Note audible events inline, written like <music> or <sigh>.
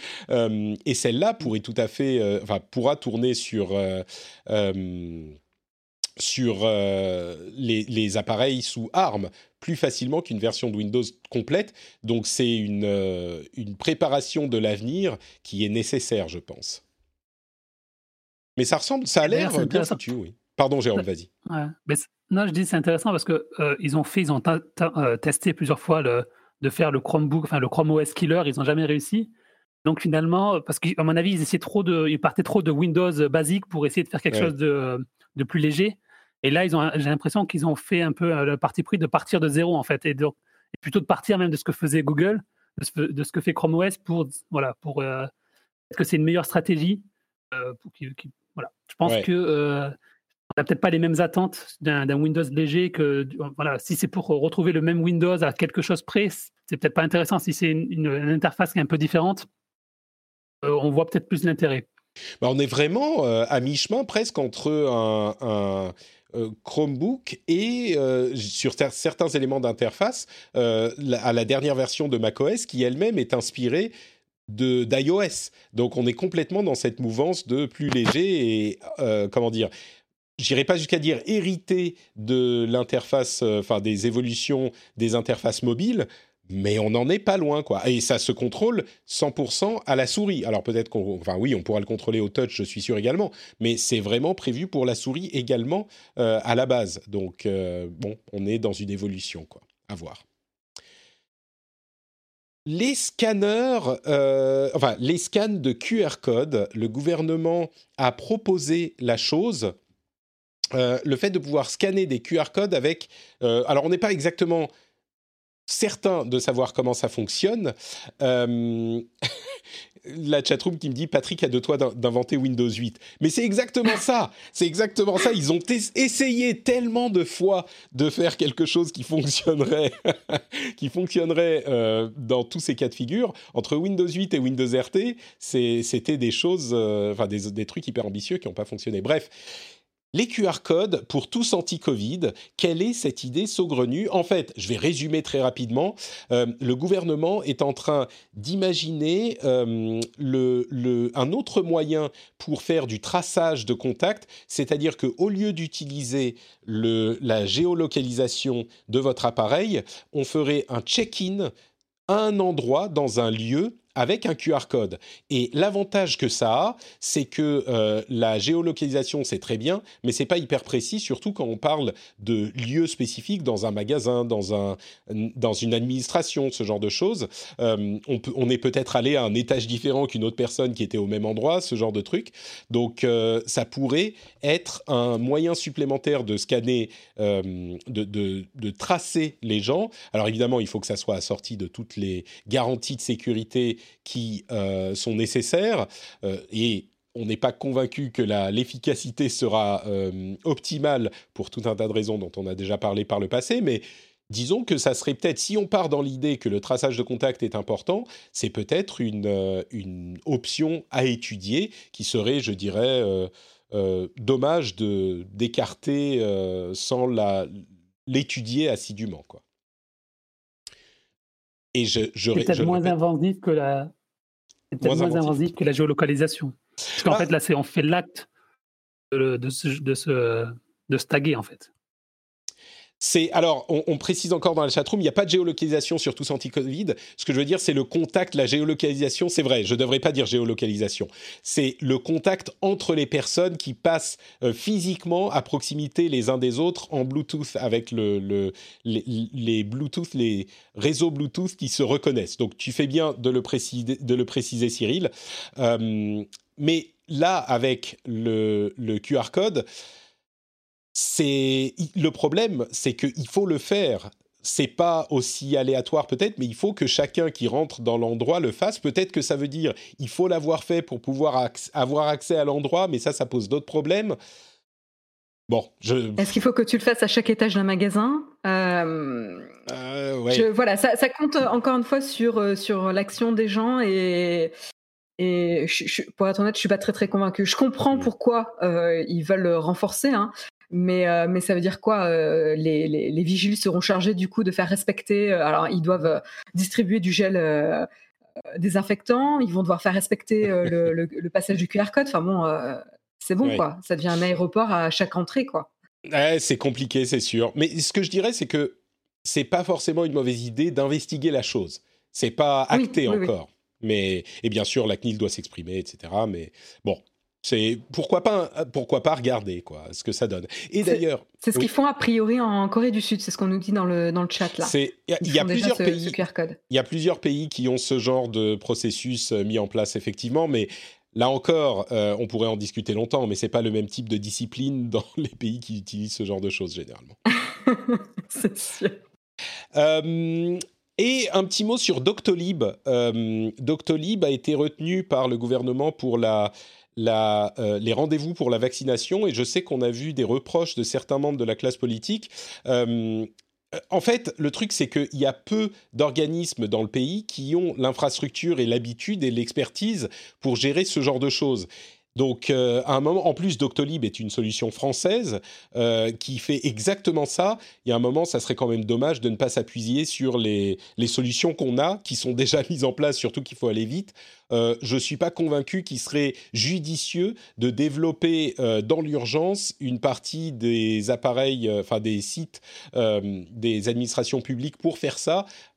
et celle-là pourrait tout à fait, enfin pourra tourner sur sur les, les, appareils sous ARM plus facilement qu'une version de Windows complète. Donc c'est une, euh, une préparation de l'avenir qui est nécessaire, je pense. Mais ça ressemble, ça a l'air bien foutu, oui. Pardon, Jérôme, vas-y. non, je dis c'est intéressant parce que euh, ils ont fait, ils ont euh, testé plusieurs fois le, de faire le Chromebook, enfin le Chrome OS Killer, ils n'ont jamais réussi. Donc finalement, parce qu'à mon avis, ils essayaient trop de, ils partaient trop de Windows basique pour essayer de faire quelque chose de, de, plus léger. Et là, ils ont, j'ai l'impression qu'ils ont fait un peu euh, le parti pris de partir de zéro en fait, et, plutôt de partir même de ce que faisait Google, de ce, que fait Chrome OS pour voilà pour euh, est-ce que c'est une meilleure stratégie euh, voilà. Je pense que euh, on n'a peut-être pas les mêmes attentes d'un, Windows léger que voilà si c'est pour retrouver le même Windows à quelque chose près, c'est peut-être pas intéressant. Si c'est une, interface qui est un peu différente, on voit peut-être plus l'intérêt. Bah, on est vraiment à mi-chemin presque entre un, euh, Chromebook et euh, sur certains éléments d'interface euh, à la dernière version de macOS qui elle-même est inspirée d'iOS. Donc on est complètement dans cette mouvance de plus léger et comment dire j'irai pas jusqu'à dire hérité de l'interface, enfin des évolutions des interfaces mobiles, mais on n'en est pas loin, quoi. Et ça se contrôle 100% à la souris. Alors peut-être qu'on, enfin oui, on pourra le contrôler au touch, je suis sûr également, mais c'est vraiment prévu pour la souris également euh, à la base. Donc euh, bon, on est dans une évolution, quoi. À voir. Les scanners, euh, enfin les scans de QR code, le gouvernement a proposé la chose. le fait de pouvoir scanner des QR codes avec, alors on n'est pas exactement certain de savoir comment ça fonctionne. Euh, <laughs> la chatroom qui me dit Patrick a de toi d'inventer Windows 8. Mais c'est exactement ça. C'est exactement ça. Ils ont essayé tellement de fois de faire quelque chose qui fonctionnerait, <laughs> qui fonctionnerait euh, dans tous ces cas de figure. Entre Windows 8 et Windows RT, c'était des choses, euh, enfin des, des trucs hyper ambitieux qui n'ont pas fonctionné. Bref, les QR codes pour tous anti-Covid, quelle est cette idée saugrenue? En fait, je vais résumer très rapidement. Euh, le gouvernement est en train d'imaginer euh, un autre moyen pour faire du traçage de contacts, c'est-à-dire qu'au lieu d'utiliser la géolocalisation de votre appareil, on ferait un check-in à un endroit, dans un lieu, avec un QR code. Et l'avantage que ça a, c'est que euh, la géolocalisation, c'est très bien, mais c'est pas hyper précis, surtout quand on parle de lieux spécifiques dans un magasin, dans, un, dans une administration, ce genre de choses. Euh, on, est peut-être allé à un étage différent qu'une autre personne qui était au même endroit, ce genre de truc. Donc, euh, ça pourrait être un moyen supplémentaire de scanner, de tracer les gens. Alors, évidemment, il faut que ça soit assorti de toutes les garanties de sécurité qui euh, sont nécessaires euh, et on n'est pas convaincu que l'efficacité sera euh, optimale pour tout un tas de raisons dont on a déjà parlé par le passé, mais disons que ça serait peut-être, si on part dans l'idée que le traçage de contact est important, c'est peut-être une, option à étudier qui serait, je dirais, dommage d'écarter sans l'étudier assidûment. Quoi. Et je, je c'est peut-être moins inventif que la, peut-être moins, inventif que la géolocalisation. Parce qu'en ah. fait, là, c'est on fait l'acte de, de, de, se, de se taguer, en fait. C'est alors, on, précise encore dans la chatroom, il n'y a pas de géolocalisation sur tous anti-Covid. Ce que je veux dire, c'est le contact, la géolocalisation. C'est vrai, je ne devrais pas dire géolocalisation. C'est le contact entre les personnes qui passent euh, physiquement à proximité les uns des autres en Bluetooth avec le, les, Bluetooth, les réseaux Bluetooth qui se reconnaissent. Donc, tu fais bien de le préciser, de le préciser Cyril. Euh, mais là, avec le, le QR code c'est le problème, c'est qu'il faut le faire. C'est pas aussi aléatoire peut-être, mais il faut que chacun qui rentre dans l'endroit le fasse. Peut-être que ça veut dire il faut l'avoir fait pour pouvoir avoir accès à l'endroit, mais ça, ça pose d'autres problèmes. Bon, je... Est-ce qu'il faut que tu le fasses à chaque étage d'un magasin? Euh, euh, Voilà, ça, compte encore une fois sur, euh, sur l'action des gens et, et pour être honnête, je suis pas très très convaincu. Je comprends mm. pourquoi ils veulent renforcer, hein, mais, euh, mais ça veut dire quoi euh, les, les, vigiles seront chargés du coup de faire respecter. Euh, alors, ils doivent distribuer du gel désinfectant, ils vont devoir faire respecter <laughs> le, le, passage du QR code. Enfin bon, c'est bon quoi. Ça devient un aéroport à chaque entrée quoi. c'est compliqué, c'est sûr. Mais ce que je dirais, c'est que c'est pas forcément une mauvaise idée d'investiguer la chose. C'est pas acté encore. Mais et bien sûr, la CNIL doit s'exprimer, etc. Mais bon, c'est pourquoi pas pourquoi pas regarder quoi ce que ça donne. Et d'ailleurs, c'est ce qu'ils font a priori en Corée du Sud, c'est ce qu'on nous dit dans le dans le chat là. il y, a plusieurs pays Il y a plusieurs pays qui ont ce genre de processus euh, mis en place effectivement, mais Là encore, euh, on pourrait en discuter longtemps, mais c'est pas le même type de discipline <laughs> dans les pays qui utilisent ce genre de choses généralement. <laughs> c'est sûr. Euh, et un petit mot sur Doctolib. Doctolib a été retenu par le gouvernement pour la euh, les rendez-vous pour la vaccination et je sais qu'on a vu des reproches de certains membres de la classe politique. Euh, en fait, le truc, c'est qu'il y a peu d'organismes dans le pays qui ont l'infrastructure et l'habitude et l'expertise pour gérer ce genre de choses. Donc, euh, à un moment, en plus, Doctolib est une solution française euh, qui fait exactement ça. Il y a un moment, ça serait quand même dommage de ne pas s'appuyer sur les, solutions qu'on a, qui sont <laughs> déjà mises en place, surtout qu'il faut aller vite. Euh, je ne suis pas convaincu qu'il serait judicieux de développer dans l'urgence une partie des appareils, enfin des sites des administrations publiques pour faire ça,